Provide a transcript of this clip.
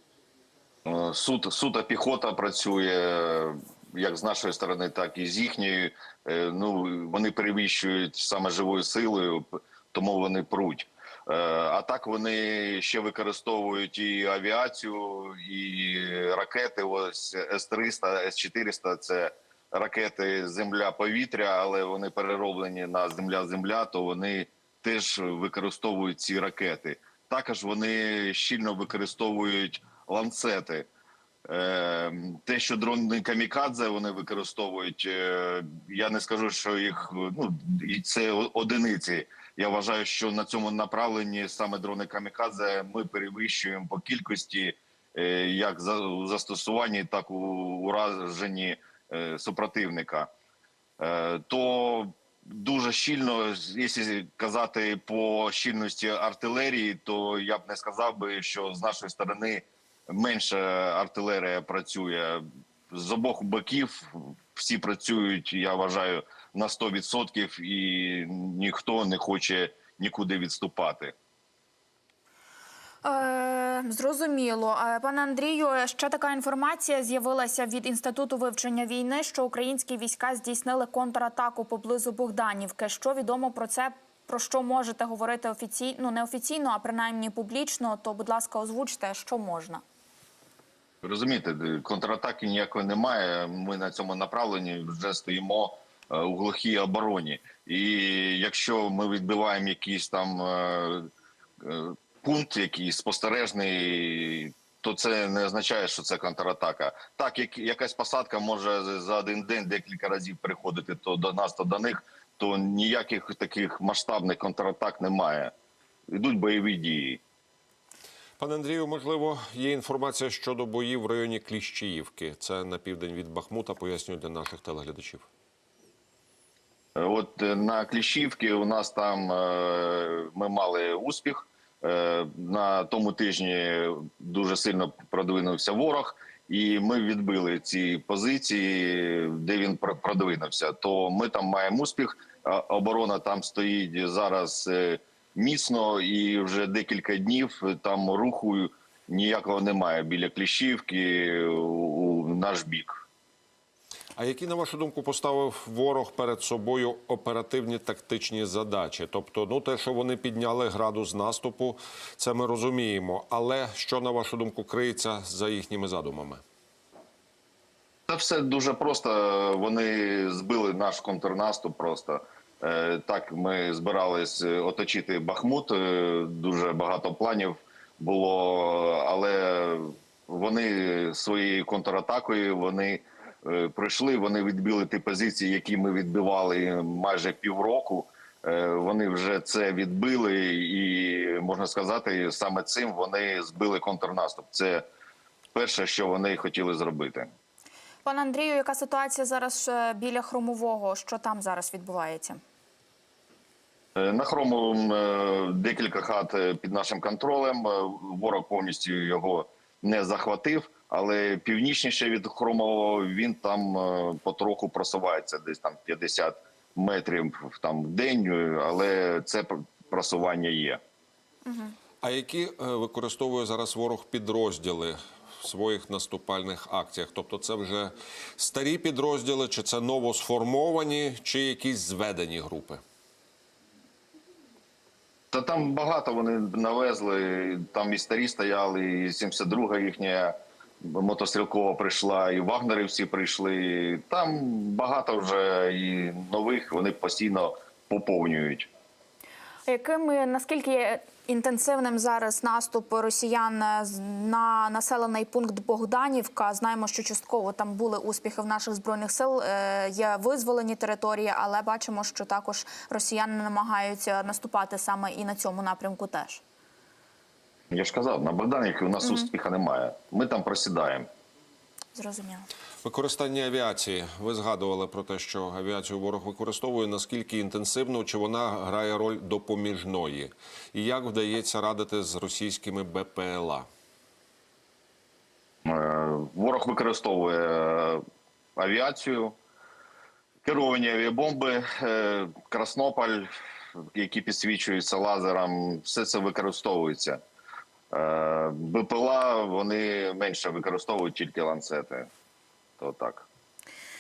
Е, Суд, сута піхота працює е, як з нашої сторони, так і з їхньої. Е, Ну вони перевищують саме живою силою, тому вони пруть. Е, А так вони ще використовують і авіацію, і ракети. Ось С-300, С-400 – це ракети земля-повітря, але вони перероблені на земля-земля, то вони теж використовують ці ракети. Також вони щільно використовують ланцети. Е, Те, що дрони камікадзе вони використовують, е, я не скажу, що їх ну це одиниці. Я вважаю, що на цьому направленні саме дрони камікадзе ми перевищуємо по кількості, е, як у застосуванні, так у ураженні е, супротивника. Е, То дуже щільно, якщо казати по щільності артилерії, то я б не сказав би, що з нашої сторони менше артилерія працює з обох боків. Всі працюють, я вважаю, на 100% і ніхто не хоче нікуди відступати. Е, зрозуміло, Е, пане Андрію. Ще така інформація з'явилася від інституту вивчення війни, що українські війська здійснили контратаку поблизу Богданівки. Що відомо про це? Про що можете говорити офіційно, ну не офіційно, а принаймні публічно? То, будь ласка, озвучте, що можна. Розумієте, контратаки ніякої немає. Ми на цьому направленні вже стоїмо у глухій обороні. І якщо ми відбиваємо якийсь там е, е, пункт, якийсь спостережний, то це не означає, що це контратака. Так, як якась посадка може за один день декілька разів приходити то до нас, то до них, то ніяких таких масштабних контратак немає. Йдуть бойові дії. Пане Андрію, можливо, є інформація щодо боїв в районі Кліщіївки. Це на південь від Бахмута. Пояснюю для наших телеглядачів. От е, на Кліщівці у нас там е, ми мали успіх. Е, На тому тижні дуже сильно продвинувся ворог, і ми відбили ці позиції, де він пр- продвинувся. То ми там маємо успіх. Оборона там стоїть зараз міцно, і вже декілька днів там руху ніякого немає біля Кліщівки у наш бік. А які, на вашу думку, поставив ворог перед собою оперативні тактичні задачі? Тобто, ну те, що вони підняли градус наступу, це ми розуміємо. Але що на вашу думку криється за їхніми задумами? Це все дуже просто. Вони збили наш контрнаступ. Просто Е, так ми збирались оточити Бахмут. е, Дуже багато планів було, але вони своєю контратакою вони е, пройшли. Вони відбили ті позиції, які ми відбивали майже півроку. Е, Вони вже це відбили, і можна сказати, саме цим вони збили контрнаступ. Це перше, що вони хотіли зробити. Пане Андрію, яка ситуація зараз е, біля хромового? Що там зараз відбувається? Е, На е, декілька хат е, під нашим контролем. Е, Ворог повністю його не захватив, але північніше від хромового він там е, потроху просувається, десь там 50 метрів там в день, е, але це просування є. А які е, використовує зараз ворог підрозділи в своїх наступальних акціях? Тобто, це вже старі підрозділи, чи це новосформовані, чи якісь зведені групи? Та там багато вони навезли. Там і старі стояли, і 72-га їхня мотострілкова прийшла, і вагнерівці прийшли. Там багато вже і нових вони постійно поповнюють. Якими наскільки є інтенсивним зараз наступ росіян на населений пункт Богданівка? Знаємо, що частково там були успіхи в наших збройних сил. е, Є визволені території, але бачимо, що також росіяни намагаються наступати саме і на цьому напрямку. Теж Я ж казав, на Богданівці у нас успіху немає. Ми там просідаємо. Зрозуміло. Використання авіації. Ви згадували про те, що авіацію ворог використовує. Наскільки інтенсивно чи вона грає роль допоміжної? І як вдається радити з російськими БПЛА? Е, Ворог використовує е, авіацію, керовані авіабомби, е, Краснополь, які підсвічуються лазером, все це використовується. Е, БПЛА вони менше використовують тільки ланцети. То так.